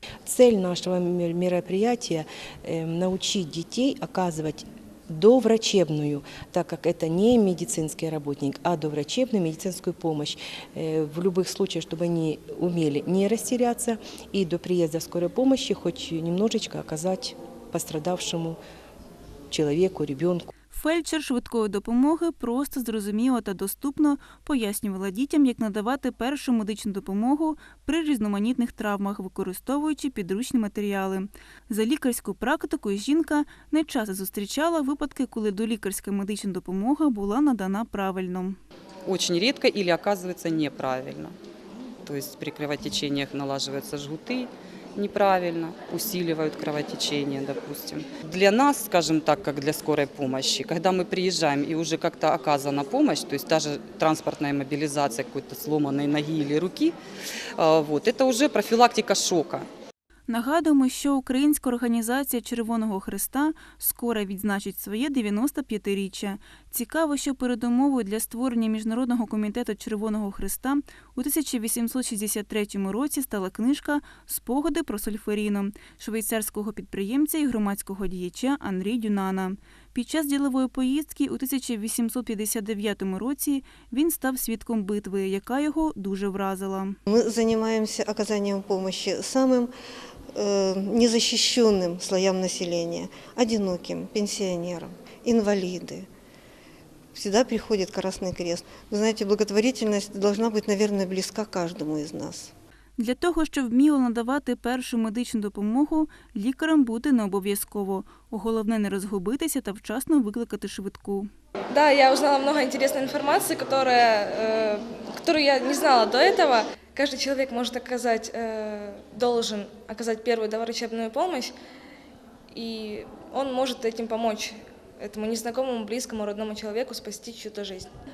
Цель нашего мер- мероприятия э, научить детей оказывать доврачебную, так как это не медицинский работник, а доврачебную медицинскую помощь. Э, в любых случаях, чтобы они умели не растеряться и до приезда скорой помощи хоть немножечко оказать пострадавшему человеку, ребенку. Фельдшер швидкої допомоги просто зрозуміло та доступно пояснювала дітям, як надавати першу медичну допомогу при різноманітних травмах, використовуючи підручні матеріали. За лікарську практикою жінка не часто зустрічала випадки, коли долікарська медична допомога була надана правильно. очень редко или оказывается неправильно. То есть при кровотечениях налаживаются жгуты неправильно, усиливают кровотечение, допустим. Для нас, скажем так, как для скорой помощи, когда мы приезжаем и уже как-то оказана помощь, то есть даже транспортная мобилизация какой-то сломанной ноги или руки, вот, это уже профилактика шока. Нагадуємо, що Українська організація Червоного Христа скоро відзначить своє 95-річчя. Цікаво, що передумовою для створення Міжнародного комітету Червоного Христа у 1863 році стала книжка Спогади про сульферіно швейцарського підприємця і громадського діяча Андрій Дюнана. Під час ділової поїздки у 1859 році він став свідком битви, яка його дуже вразила. Ми займаємося оказанням допомоги самим е, незащищеним слоям населення, одиноким, пенсіонерам, інваліди. Всегда приходит Красный Крест. Вы знаете, благотворительность должна быть, наверное, близька каждому з нас. Для того, щоб вміло надавати першу медичну допомогу, лікарам бути не обов'язково. Головне не розгубитися та вчасно викликати швидку. Да, я узнала много интересной информации, которая, э, я не знала до цього. Кожен чоловік може оказать, э, должен оказать первую доврачебную помощь, и он может этому незнакомому, близкому, родному человеку спасти чью-то жизнь.